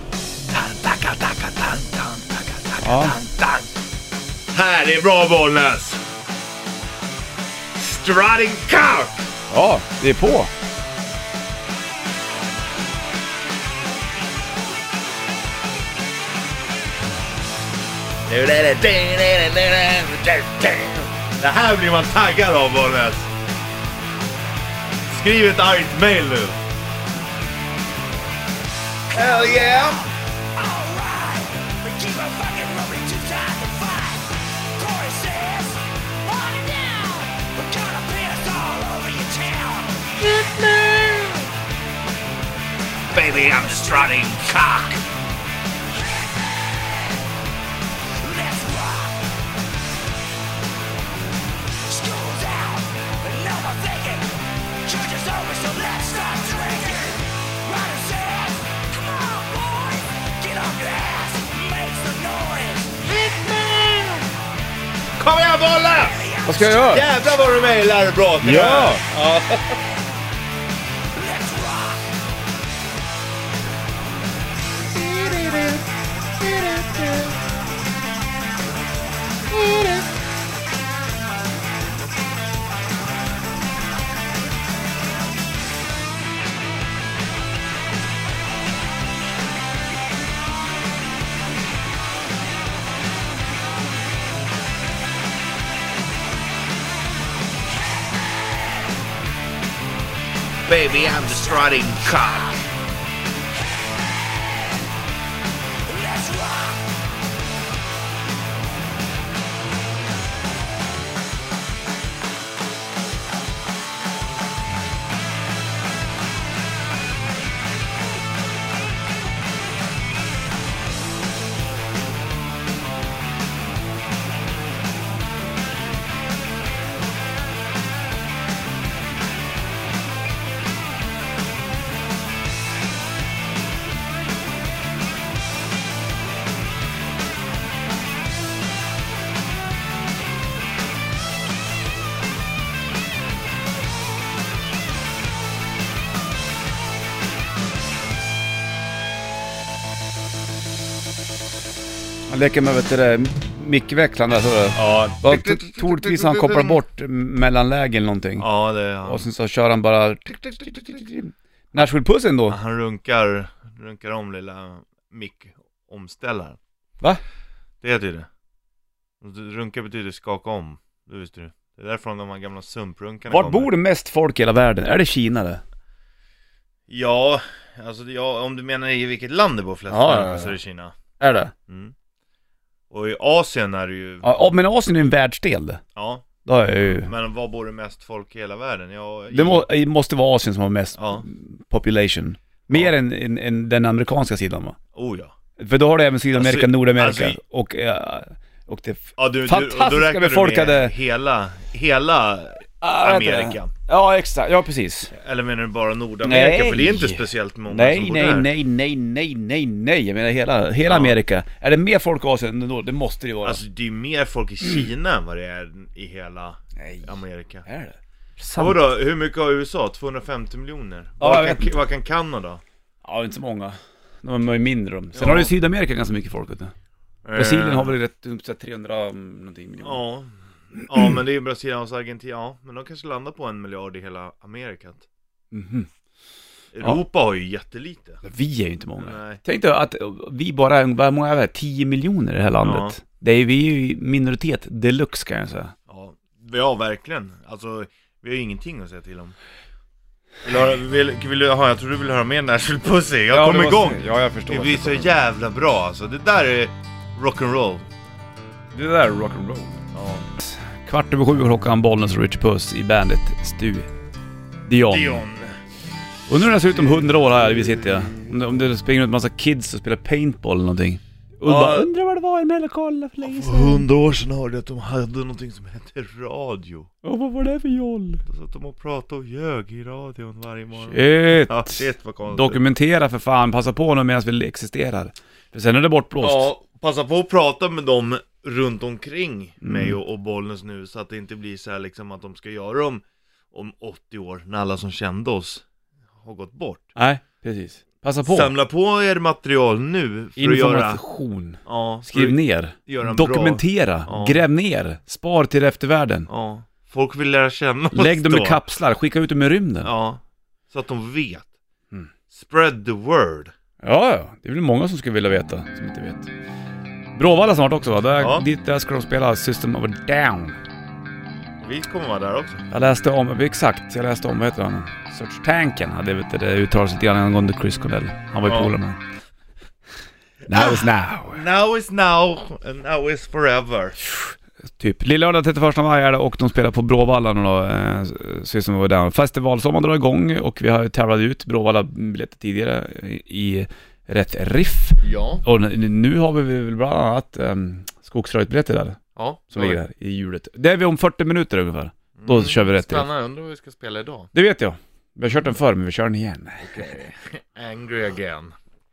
Ja. Här är bra Bollnäs! Strutting cock! Ja, det är på. Det här blir man taggad av Bollnäs. Skriv ett argt mail nu. Hell yeah! Baby, I'm strutting cock. Let's rock. School's out, but no more thinking. Church is over, so let's start drinking. Ryder says, come on, boys, get off your ass, make some noise. Kom igen Bollnäs! Vad ska jag göra? Jävlar vad du mejlar bra till det Ja! här. Let's rock. Baby I'm the strutting cock. Let's rock. Han leker med vet du, det, mickväxlaren där. så är det. Ja. Ja, t- Troligtvis han kopplar bort mellanlägen eller någonting. Ja det är han. Och sen så kör han bara... Nashville-pussen då? Han runkar, runkar om lilla mick-omställaren. Va? Det heter ju det. Runka betyder skaka om. Det visste du. Det är därifrån de här gamla sumprunkarna Vart kommer. bor det mest folk i hela världen? Är det Kina det? Ja, alltså ja, om du menar i vilket land det bor flest Ja, människor ja, ja. så är det Kina. Är det? Mm. Och i Asien är det ju, ja. Ja, ja, men Asien är en världsdel det. Då är jag ju... Men var bor det mest folk i hela världen? Ja, i- Det må, det måste vara Asien som har mest Ja, population. Mer än, än, än den amerikanska sidan va? oh ja. För då har du även Sydamerika, Alltså, Nordamerika alltså- och, eh, och det... ja du, du, och då Fantastiska räknar du befolkade- med hela, hela Ah, vänta. Amerika. Ja, exakt. Ja, precis. Eller menar du bara Nordamerika? Nej. För det är inte speciellt många som Nej, bor nej, där. nej, nej, nej, nej, nej. Jag menar hela, hela alltså, Ja. Amerika. Är det mer folk i Asien än då? Det måste det ju vara. Alltså det är ju mer folk i Kina än vad det är i hela nej. Amerika. Är det? Ja, Sant. Vadå, hur mycket har USA? 250 miljoner? Ja, jag vad, vet kan, inte. vad kan Kanada? Ja, inte så många. De är ju mindre de. Sen Ja. har du Sydamerika ganska mycket folk vet du. Brasilien Eh, har väl rätt typ upp till 300 någonting miljoner. Ja. Ja men det är ju Brasilien och Argentina, ja men de kanske landar på en miljard i hela Amerika Mhm. Europa har ju jättelite Vi är ju inte många. Nej. Tänk dig att vi bara är, vad många är vi? 10 miljoner i det här landet. Det är, vi är ju minoritet deluxe kan jag säga. Ja, ja verkligen, alltså vi har ju ingenting att säga till om vill du, höra- vill, vill du, aha, jag tror du vill höra mer Nashville Pussy, jag kom igång! Ja, jag förstår. Det blir så jävla bra alltså, det där är rock'n'roll Det där är rock'n'roll. Ja, Kvart över sju klockan, Bollnäs och Richie Puss i bandet Stu Dion. Dion Undrar hur det ser ut om 100 år här vi sitter ja. Om det, om det springer runt massa kids och spelar paintball eller någonting. Och Ja. bara, undrar vad det var emellan kolla för länge För sedan. hundra år sedan hörde jag att de hade någonting som hette radio Och vad var det för joll? Då satt de och pratade och ljög i radion varje morgon Ja, Shit. shit vad konstigt Dokumentera för fan, passa på nu medan vi existerar. För sen är det bortblåst. Ja, passa på att prata med dem runt omkring Mm. mig och, och Bollnäs nu så att det inte blir så här liksom att de ska göra dem om 80 år när alla som kände oss har gått bort. Nej, precis. Passa på. Samla på er material nu för att göra... Information. Ja, för Skriv att ner. göra en Dokumentera. Ja. Gräv ner. Spar till eftervärlden. Bra, ja, folk vill lära känna oss Lägg dem då. i kapslar. Skicka ut dem i rymden. Ja, Ja, så att de vet. Mm. Spread the word. ja. Det är väl många som skulle vilja veta, som inte vet. Bråvalla snart också va? Där, Ja. dit, där ska de spela System of a Down. Vi kommer vara där också. Jag läste om, exakt, jag läste om, vad heter han? Search Tanken hade vet du, det uttalat sig lite grann angående Chris Cornell. Han var ju Ja. polare med honom. Now is now. Now is now, and now is forever. Typ. Lillördag 31 maj är det och de spelar på Bråvalla nu då, eh, System of a Down. Festivalsommaren drar igång och vi har ju tävlat ut Bråvalla biljetter tidigare i rätt riff. Ja. Och n- nu har vi väl bland annat eh, skogsröjtbiljetter där, Ja. som ligger där i hjulet. Det är vi om 40 minuter ungefär. Då kör vi rätt riff. Mm, Spännande, undrar vad vi ska spela idag. Det vet jag. Vi har kört den förr, men vi kör den igen. Angry again.